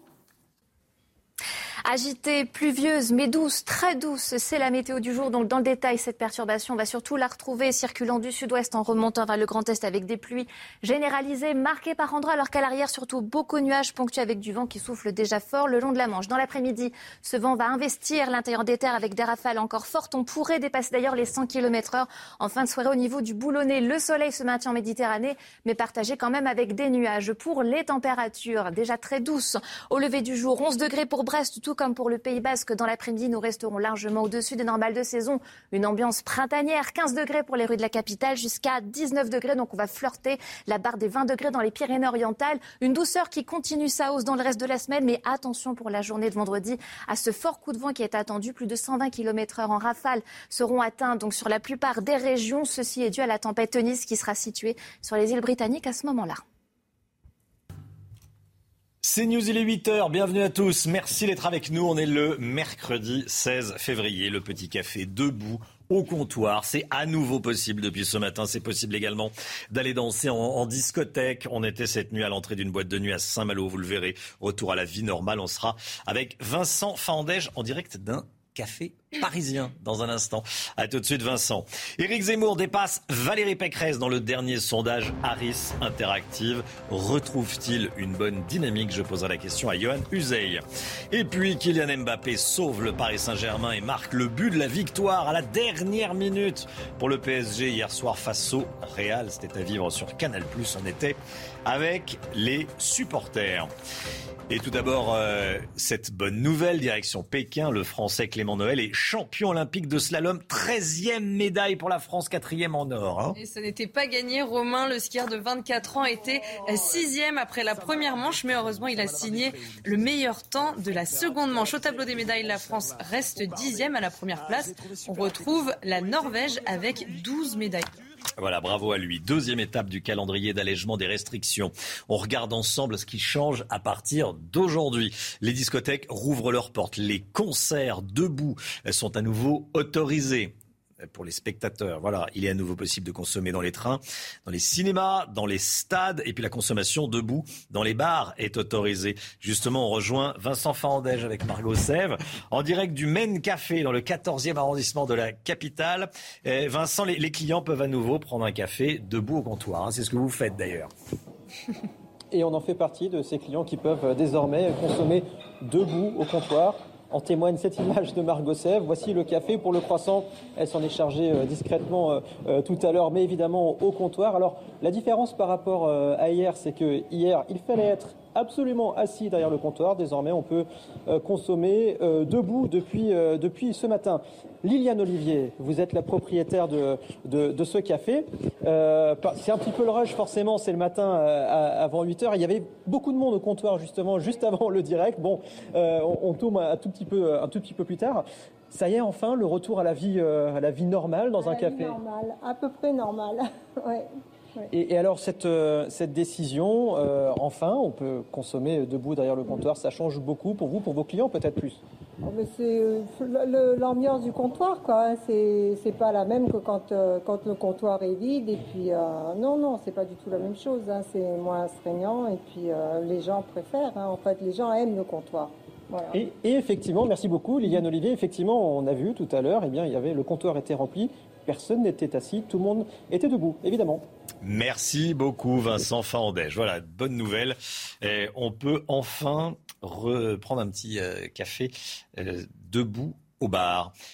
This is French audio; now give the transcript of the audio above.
Agitée, pluvieuse, mais douce, très douce, c'est la météo du jour. Donc dans le détail, cette perturbation, on va surtout la retrouver circulant du sud-ouest en remontant vers le Grand Est avec des pluies généralisées, marquées par endroits, alors qu'à l'arrière, surtout beaucoup de nuages ponctués avec du vent qui souffle déjà fort le long de la Manche. Dans l'après-midi, ce vent va investir l'intérieur des terres avec des rafales encore fortes. On pourrait dépasser d'ailleurs les 100 km heure en fin de soirée au niveau du Boulonnais. Le soleil se maintient en Méditerranée, mais partagé quand même avec des nuages. Pour les températures, déjà très douces au lever du jour, 11 degrés pour Brest, comme pour le Pays Basque. Dans l'après-midi, nous resterons largement au-dessus des normales de saison. Une ambiance printanière, 15 degrés pour les rues de la capitale, jusqu'à 19 degrés. Donc on va flirter la barre des 20 degrés dans les Pyrénées-Orientales. Une douceur qui continue sa hausse dans le reste de la semaine, mais attention pour la journée de vendredi à ce fort coup de vent qui est attendu. Plus de 120 km heure en rafale seront atteints donc sur la plupart des régions. Ceci est dû à la tempête Eunice qui sera située sur les îles britanniques à ce moment-là. C'est News, il est 8h, bienvenue à tous. Merci d'être avec nous. On est le mercredi 16 février. Le petit café debout au comptoir. C'est à nouveau possible depuis ce matin. C'est possible également d'aller danser en, discothèque. On était cette nuit à l'entrée d'une boîte de nuit à Saint-Malo. Vous le verrez. Retour à la vie normale. On sera avec Vincent Fandège en direct d'un café parisien dans un instant. À tout de suite Vincent. Éric Zemmour dépasse Valérie Pécresse dans le dernier sondage Harris Interactive. Retrouve-t-il une bonne dynamique Je poserai la question à Johan Uzey. Et puis Kylian Mbappé sauve le Paris Saint-Germain et marque le but de la victoire à la dernière minute pour le PSG hier soir face au Real. C'était à vivre sur Canal+. On était avec les supporters. Et tout d'abord, euh, cette bonne nouvelle, direction Pékin, le Français Clément Noël est champion olympique de slalom, 13e médaille pour la France, 4e en or. hein. Et ce n'était pas gagné. Romain, le skieur de 24 ans, était sixième après la première manche, mais heureusement, il a signé le meilleur temps de la seconde manche. Au tableau des médailles, la France reste dixième à la première place. On retrouve la Norvège avec 12 médailles. Voilà, bravo à lui. Deuxième étape du calendrier d'allègement des restrictions. On regarde ensemble ce qui change à partir d'aujourd'hui. Les discothèques rouvrent leurs portes. Les concerts debout sont à nouveau autorisés. Pour les spectateurs. Voilà, il est à nouveau possible de consommer dans les trains, dans les cinémas, dans les stades, et puis la consommation debout dans les bars est autorisée. Justement, on rejoint Vincent Fandège avec Margot Sèvres en direct du Maine Café dans le 14e arrondissement de la capitale. Vincent, les, clients peuvent à nouveau prendre un café debout au comptoir. Hein. C'est ce que vous faites d'ailleurs. Et on en fait partie de ces clients qui peuvent désormais consommer debout au comptoir en témoigne cette image de Margot Sèvres. Voici le café pour le croissant. Elle s'en est chargée euh, discrètement euh, euh, tout à l'heure, mais évidemment au comptoir. Alors la différence par rapport à hier, c'est que hier, il fallait être absolument assis derrière le comptoir. Désormais, on peut euh, consommer euh, debout depuis, euh, depuis ce matin. Liliane Olivier, vous êtes la propriétaire de, de, ce café. c'est un petit peu le rush, forcément, c'est le matin avant 8 heures. Il y avait beaucoup de monde au comptoir, justement, juste avant le direct. Bon, on, on, tourne un tout, petit peu, un tout petit peu plus tard. Ça y est, enfin, le retour à la vie, à la vie normale dans un café. Normal, à peu près normal. ouais. Et, alors cette, euh, cette décision, euh, enfin, on peut consommer debout derrière le comptoir, ça change beaucoup pour vous, pour vos clients peut-être plus? Oh, C'est euh, l'ambiance du comptoir, quoi. Hein. C'est pas la même que quand, quand le comptoir est vide. Et puis, non, non, c'est pas du tout la même chose. Hein. C'est moins astreignant et puis les gens préfèrent. Hein. En fait, les gens aiment le comptoir. Et, effectivement, merci beaucoup Liliane Olivier. Effectivement, on a vu tout à l'heure, eh bien, il y avait le comptoir était rempli, personne n'était assis, tout le monde était debout, évidemment. Merci beaucoup Vincent Fandège. Voilà, bonne nouvelle. on peut enfin reprendre un petit euh, café euh, debout au bar.